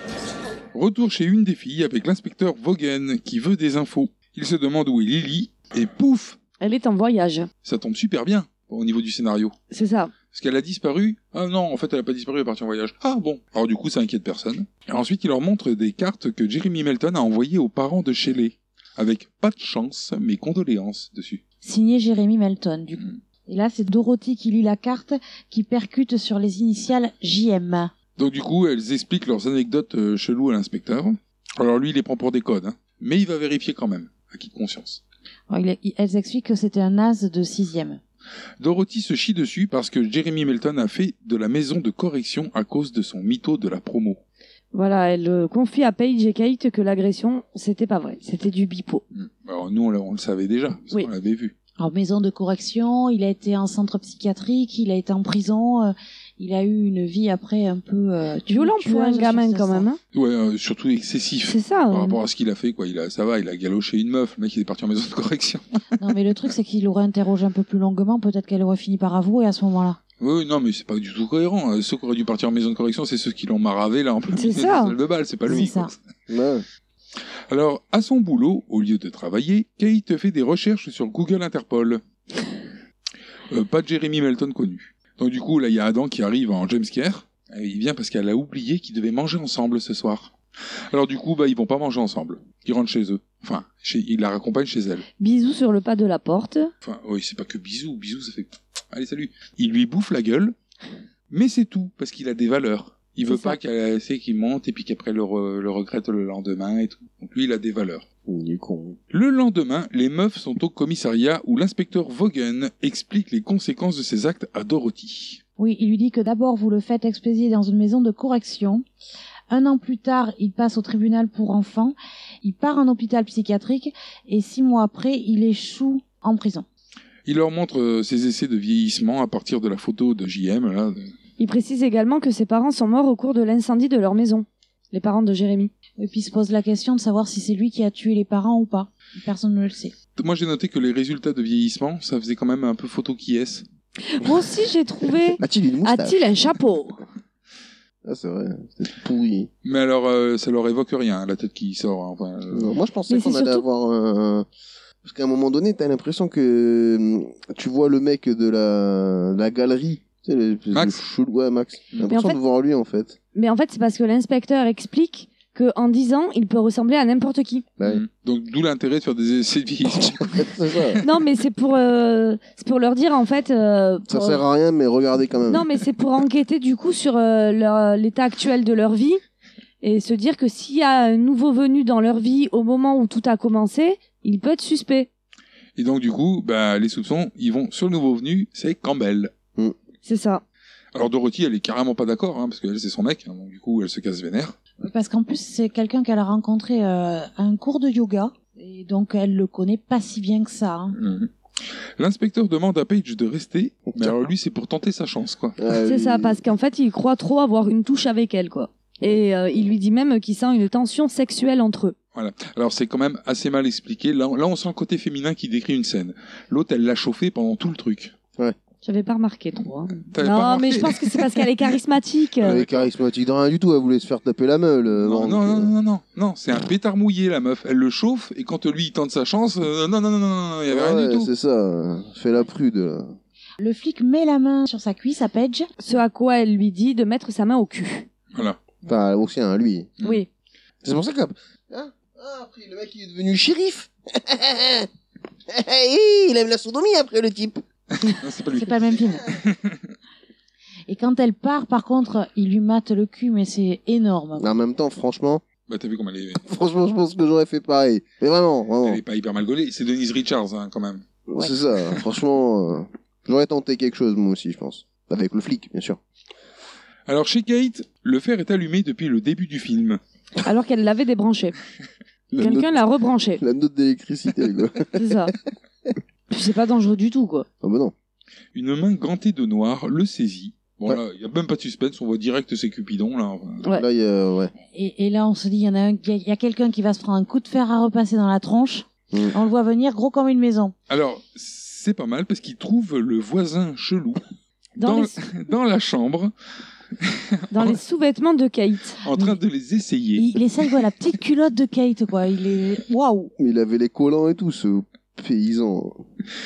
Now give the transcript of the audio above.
Retour chez une des filles avec l'inspecteur Vaughan qui veut des infos. Il se demande où est Lily et pouf, Elle est en voyage. ça tombe super bien au niveau du scénario. C'est ça. Parce qu'elle a disparu. Ah non, en fait, elle a pas disparu, elle est partie en voyage. Ah bon. Alors du coup, ça inquiète personne. Et ensuite, il leur montre des cartes que Jeremy Melton a envoyées aux parents de Shelley. Avec pas de chance, mais condoléances dessus. Signé Jérémy Melton, du coup. Et là, c'est Dorothy qui lit la carte, qui percute sur les initiales JM. Donc du coup, elles expliquent leurs anecdotes euh, cheloues à l'inspecteur. Alors lui, il les prend pour des codes, hein. mais il va vérifier quand même, acquis de conscience. Alors, il est- il- elles expliquent que c'était un as de sixième. Dorothy se chie dessus parce que Jeremy Melton a fait de la maison de correction à cause de son mytho de la promo. Voilà, elle euh, confie à Paige et Kate que l'agression, c'était pas vrai. C'était du bipo. Alors nous, on, l'a- on le savait déjà, parce qu'on l'avait vu. En maison de correction, il a été en centre psychiatrique, il a été en prison, euh, il a eu une vie après un peu euh, Violent pour un tumultueuse gamin sur quand ça. même. hein. Ouais, euh, surtout excessif. C'est ça, Par ouais. rapport à ce qu'il a fait, quoi. Il a, ça va, il a galoché une meuf. Le mec, il est parti en maison de correction. Non, mais le truc, c'est qu'il aurait interrogé un peu plus longuement, peut-être qu'elle aurait fini par avouer à ce moment-là. Oui, oui, non, mais c'est pas du tout cohérent. Euh, Ceux qui auraient dû partir en maison de correction, c'est ceux qui l'ont maravé, là, en plein C'est milieu ça. de la salle de balle. C'est pas lui. C'est ça. quoi. Alors, à son boulot, au lieu de travailler, Kate fait des recherches sur Google Interpol. Euh, pas de Jeremy Melton connu. Donc, du coup, là, il y a Adam qui arrive en jumpscare. Et il vient parce qu'elle a oublié qu'ils devaient manger ensemble ce soir. Alors, du coup, bah, ils vont pas manger ensemble. Ils rentrent chez eux. Enfin, chez- il la raccompagne chez elle. Bisous sur le pas de la porte. Enfin, oui, c'est pas que bisous, bisous, ça fait. Allez, salut. Il lui bouffe la gueule, mais c'est tout, parce qu'il a des valeurs. Il veut pas qu'elle sait qu'il monte et puis qu'après le, re- le regrette le lendemain et tout. Donc lui, il a des valeurs. Il est con. Le lendemain, les meufs sont au commissariat où l'inspecteur Vaughan explique les conséquences de ses actes à Dorothy. Oui, il lui dit que d'abord vous le faites expédier dans une maison de correction. Un an plus tard, il passe au tribunal pour enfants. Il part en hôpital psychiatrique et six mois après, il échoue en prison. Il leur montre euh, ses essais de vieillissement à partir de la photo de JM, là, de- Il précise également que ses parents sont morts au cours de l'incendie de leur maison. Les parents de Jérémy. Et puis il se pose la question de savoir si c'est lui qui a tué les parents ou pas. Personne ne le sait. Moi, j'ai noté que les résultats de vieillissement, ça faisait quand même un peu photo qui est. Moi aussi, j'ai trouvé. A-t-il une moustache A-t-il un chapeau Ah, c'est vrai, c'est tout pourri. Mais alors, euh, ça leur évoque rien, la tête qui sort. hein, Enfin, euh, Non, moi, je pensais qu'on allait avoir un. Parce qu'à un moment donné, t'as l'impression que hum, tu vois le mec de la, la galerie. Tu sais, le- le Max chelou- Ouais, Max. J'ai l'impression fait- de voir lui, en fait. Mais en fait, c'est parce que l'inspecteur explique que en 10 ans, il peut ressembler à n'importe qui. Mm. Mhm. Donc d'où l'intérêt de faire des essais de vieillissement. Non, mais c'est pour, euh, c'est pour leur dire en fait. euh, Ça pour- sert à rien, mais regardez quand même. Non, mais c'est pour enquêter du coup sur euh, leur- l'état actuel de leur vie et se dire que s'il y a un nouveau venu dans leur vie au moment où tout a commencé, il peut être suspect. Et donc du coup, bah, les soupçons, ils vont sur le nouveau venu, c'est Campbell. C'est ça. Alors Dorothy, elle est carrément pas d'accord, hein, parce qu'elle, c'est son mec, hein, donc du coup, elle se casse vénère. Parce qu'en plus, c'est quelqu'un qu'elle a rencontré euh, à un cours de yoga. Et donc, elle le connaît pas si bien que ça. hein. Mm-hmm. Mhm. L'inspecteur demande à Paige de rester, mais alors lui, c'est pour tenter sa chance, quoi. Euh, c'est ça, parce qu'en fait, il croit trop avoir une touche avec elle, quoi. Et euh, il lui dit même qu'il sent une tension sexuelle entre eux. Voilà. Alors c'est quand même assez mal expliqué. Là, on- là, on sent le côté féminin qui décrit une scène. L'autre, elle l'a chauffé pendant tout le truc. Ouais. J'avais pas remarqué trop. hein. T'avais Non, pas mais remarqué je pense que c'est parce qu'elle est charismatique. Elle est charismatique de rien du tout, elle voulait se faire taper la meule. euh, Non, bon, non, donc, non, euh, non, non, non, c'est un pétard mouillé, la meuf. Elle le chauffe, et quand lui, il tente sa chance, euh, non, non, non, non, non, il y avait rien ouais, du tout. C'est ça, euh, fais la prude. là. Le flic met la main sur sa cuisse à Page. Ce à quoi elle lui dit de mettre sa main au cul. Voilà. Enfin, au sien, lui. Mm. Oui. C'est pour ça que. Hein ah, après, le mec, il est devenu shérif. il aime la sodomie après, le type. c'est pas C'est pas le même film. Et quand elle part, par contre, il lui mate le cul, mais c'est énorme. Mais en même temps, franchement, Bah, t'as vu comment elle est. franchement, je pense que j'aurais fait pareil. Mais vraiment, Elle vraiment. est pas hyper mal gaulée. C'est Denise Richards, hein, quand même. C'est ça. hein. franchement, euh, j'aurais tenté quelque chose, moi aussi, je pense. Avec le flic, bien sûr. Alors, chez Kate, le fer est allumé depuis le début du film. Alors qu'elle l'avait débranché. Quelqu'un l'a rebranché. La note d'électricité, quoi. C'est ça. Puis c'est pas dangereux du tout, quoi. Ah bah non. Une main gantée de noir le saisit. Bon, là, il y a même pas de suspense. On voit direct que c'est Cupidon, là. Enfin, Ouais. Là, il y a, ouais. Et, et là, on se dit, il y en a un, il y a quelqu'un qui va se prendre un coup de fer à repasser dans la tronche. Mm. On le voit venir gros comme une maison. Alors, c'est pas mal parce qu'il trouve le voisin chelou Dans dans, les- dans la chambre Dans les sous-vêtements de Kate. en train de les essayer. Il, il essaye quoi, la petite culotte de Kate, quoi. Il est waouh. Mais il avait les collants et tout, ce paysan.